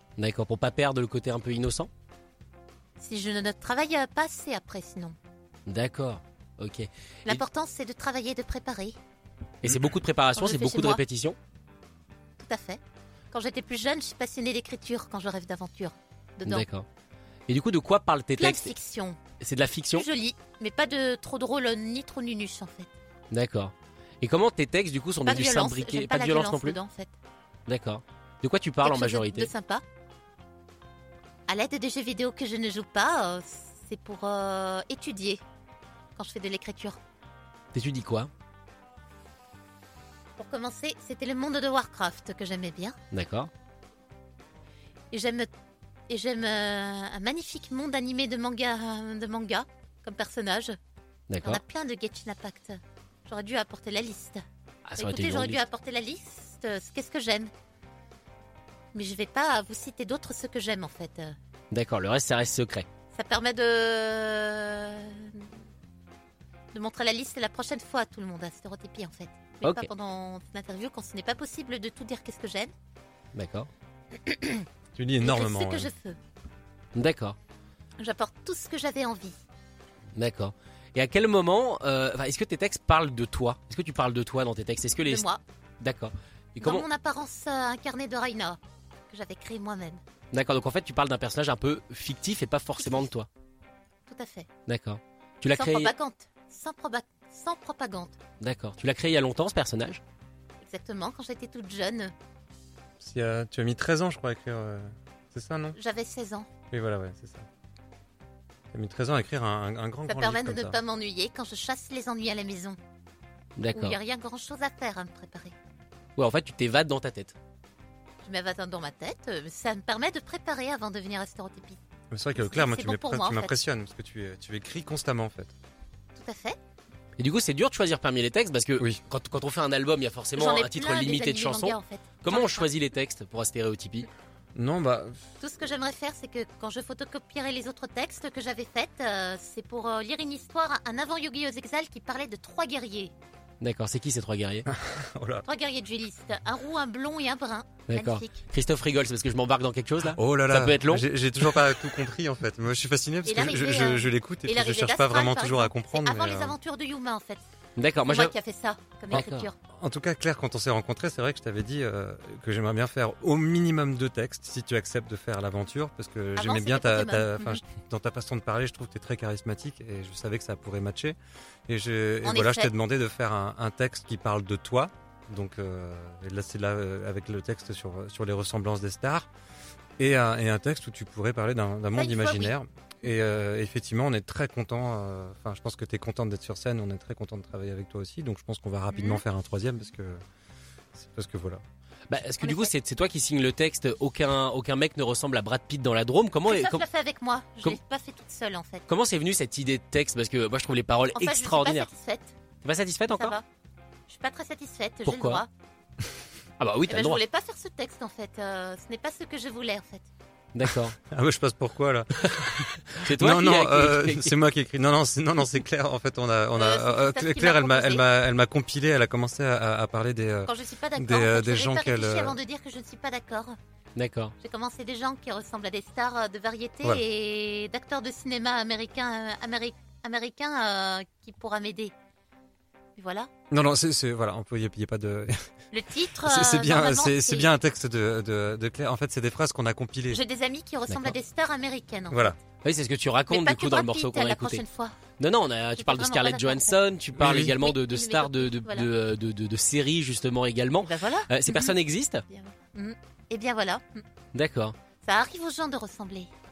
D'accord, pour pas perdre le côté un peu innocent Si je ne travaille euh, pas assez après, sinon. D'accord, ok. Et L'important, c'est de travailler, de préparer. c'est beaucoup de préparation, Quand je c'est fais beaucoup chez de moi. répétitions Tout à fait. Quand j'étais plus jeune, je suis passionnée d'écriture quand je rêve d'aventure. Dedans. D'accord. Et du coup, de quoi parlent tes Plein de textes fiction. C'est de la fiction Plus jolie, mais pas de trop drôle ni trop nunuche en fait. D'accord. Et comment tes textes, du coup, sont Pas de devenus violence. s'imbriquer J'aime pas, de la violence, violence, non plus dedans en fait. D'accord. De quoi tu parles Quelque en chose de- majorité De, sympa. À l'aide des jeux vidéo que je ne joue pas, euh, c'est pour euh, étudier quand je fais de l'écriture. T'étudies quoi Pour commencer, c'était le monde de Warcraft que j'aimais bien. D'accord. Ah, Et j'aime et j'aime euh, un magnifique monde animé de manga de manga comme personnage. On D'accord. a plein de Genshin Impact. J'aurais dû apporter la liste. Ah, ça aurait été Écoutez, une j'aurais longue dû apporter la liste. euh, Qu'est-ce que j'aime Mais je vais pas vous citer d'autres ce que j'aime en fait. Euh, liste. D'accord, le reste, ça reste secret. Ça permet de de montrer la liste la prochaine fois à tout le monde à stéréotypie en fait. Mais Ok. pas pendant l'interview quand ce n'est pas possible de tout dire qu'est-ce que j'aime. D'accord. Tu lis et énormément. Ce que ouais. je veux. D'accord. J'apporte tout ce que j'avais envie. D'accord. Et à quel moment, euh, enfin, est-ce que tes textes parlent de toi Est-ce que tu parles de toi dans tes textes Est-ce que les De moi. D'accord. Et comment Dans mon apparence euh, incarnée de Raina que j'avais créée moi-même. D'accord. Donc en fait, tu parles d'un personnage un peu fictif et pas forcément de toi. Tout à fait. D'accord. Tu l'as sans créé. propagande. Sans, proba- sans propagande. D'accord. Tu l'as créé il y a longtemps ce personnage. Exactement, quand j'étais toute jeune. Parce qu'il y a- euh, tu as mis 13 ans, je crois, à écrire. euh, C'est ça, non J'avais 16 ans. Oui, voilà, ouais, c'est ça. Tu as mis 13 ans à écrire un, un- un grand Ça grand permet livre de ne comme ça. pas m'ennuyer quand je chasse les ennuis à la maison. Où il D'accord. n'y a rien grand chose à faire à me préparer. Ouais, en fait, tu t'évades dans ta tête. Je mets ça dans ma tête, euh, ça me permet de préparer avant de venir à stéréotypie. Mais C'est vrai que C'est- Claire, moi, c'est tu bon m'épre- pour moi, en tu fait. m'impressionnes parce que tu, euh, tu écris constamment, en fait. Tout à fait. Et du coup, c'est dur de choisir parmi les textes parce que Oui. quand, quand on fait un album, il y a forcément J'en ai un titre plein, des limité de animés chansons. manga, en fait. Comment J'en ai on plein. choisit les textes pour Astéréotypie Non, bah, Tout ce que j'aimerais faire, c'est que quand je photocopierai les autres textes que j'avais faits, euh, c'est pour euh, lire une histoire, un avant Yogi aux Exals qui parlait de trois guerriers. D'accord, c'est qui ces trois guerriers Ah. oh là. Trois guerriers duelistes. Un roux, un blond et un brun. D'accord. Magnifique. Christophe rigole, c'est parce que je m'embarque dans quelque chose là Oh là Ça là, peut être long. J'ai j'ai toujours pas tout compris en fait. Moi, je suis fasciné parce Et que je, l'arrivée, je- euh, je l'écoute et, et puis je l'arrivée cherche pas d'Astral, vraiment par toujours à C'est comprendre. avant mais, les euh, aventures de Yuma, en fait. D'accord, Moi, moi, moi j'av- qui a fait ça comme D'accord. écriture. En tout cas, Claire, quand on s'est rencontrés, c'est vrai que je t'avais dit euh, que j'aimerais bien faire au minimum deux textes si tu acceptes de faire l'aventure parce que Avant, j'aimais bien c'était ta, Pokémon. ta- enfin, je- dans ta façon de parler, je trouve que tu es très charismatique et je savais que ça pourrait matcher. Et, je, et En voilà, effet. je t'ai demandé de faire un, un texte qui parle de toi. Donc euh, et là, c'est là euh, avec le texte sur, sur les ressemblances des stars et un, et un texte où tu pourrais parler d'un d'un Ça, monde Bah, une fois, oui. imaginaire. Et euh, effectivement, on est très content. euh, Enfin, je pense que tu es contente d'être sur scène. On est très content de travailler avec toi aussi. Donc, je pense qu'on va rapidement Mhm. faire un troisième parce que c'est parce que voilà. bah, est-ce que En du coup, c'est c'est toi qui signe le texte Aucun, aucun mec ne ressemble à Brad Pitt dans la Drôme. Comment, Christophe com- l'a fait avec moi. Je com- l'ai pas fait toute seule, en fait. comment c'est venu cette idée de texte Parce que moi, je trouve les paroles En fait, extraordinaires. je suis pas satisfaite. T'es pas satisfaite Ça encore va. Je suis pas très satisfaite. J'ai le Pourquoi droit. Ah bah oui, Eh t'as le ben, je droit. voulais pas faire ce texte, en fait. Euh, ce n'est pas ce que je voulais, en fait. D'accord. Ah ouais, je passe pourquoi là C'est toi Non, qui non, a- euh, qui- qui- c'est moi qui écris. Non, non, c'est non, non, c'est Claire. En fait, on a, on a Euh, c'est euh, Christophe qui Claire. m'a Elle m'a, elle proposé. m'a, elle m'a compilé. Elle a commencé à, à- à parler des. euh, Quand je suis pas d'accord, Des, en fait, euh, je des vais gens pas qu'elle, réfléchir euh, avant de dire que je ne suis pas d'accord. D'accord. J'ai commencé des gens qui ressemblent à des stars euh, de variété Voilà. et d'acteurs de cinéma américains, euh, améri- américains euh, qui pourra m'aider. Et Voilà. Non, non, c'est, c'est voilà. On peut y y a pas de. Le titre. C'est, c'est euh, bien, normalement, c'est, c'est bien un texte de, de, de Claire. En fait, c'est des phrases qu'on a compilées. J'ai des amis qui ressemblent à des stars américaines. en fait. Voilà. Oui, c'est ce que tu Mais racontes pas du coup que dans le Brad Pitt, morceau qu'on a La écouté. prochaine fois. Non, non, on a- tu J'étais parles de vraiment Scarlett pas d'accord, en fait. Johnson, tu parles Oui, oui. également Oui, de, de oui, stars de, de, voilà. de, de- de- de séries justement également. Et ben voilà. Euh, ces Mhm. personnes existent Et Eh bien voilà. D'accord. Ça arrive aux gens de ressembler.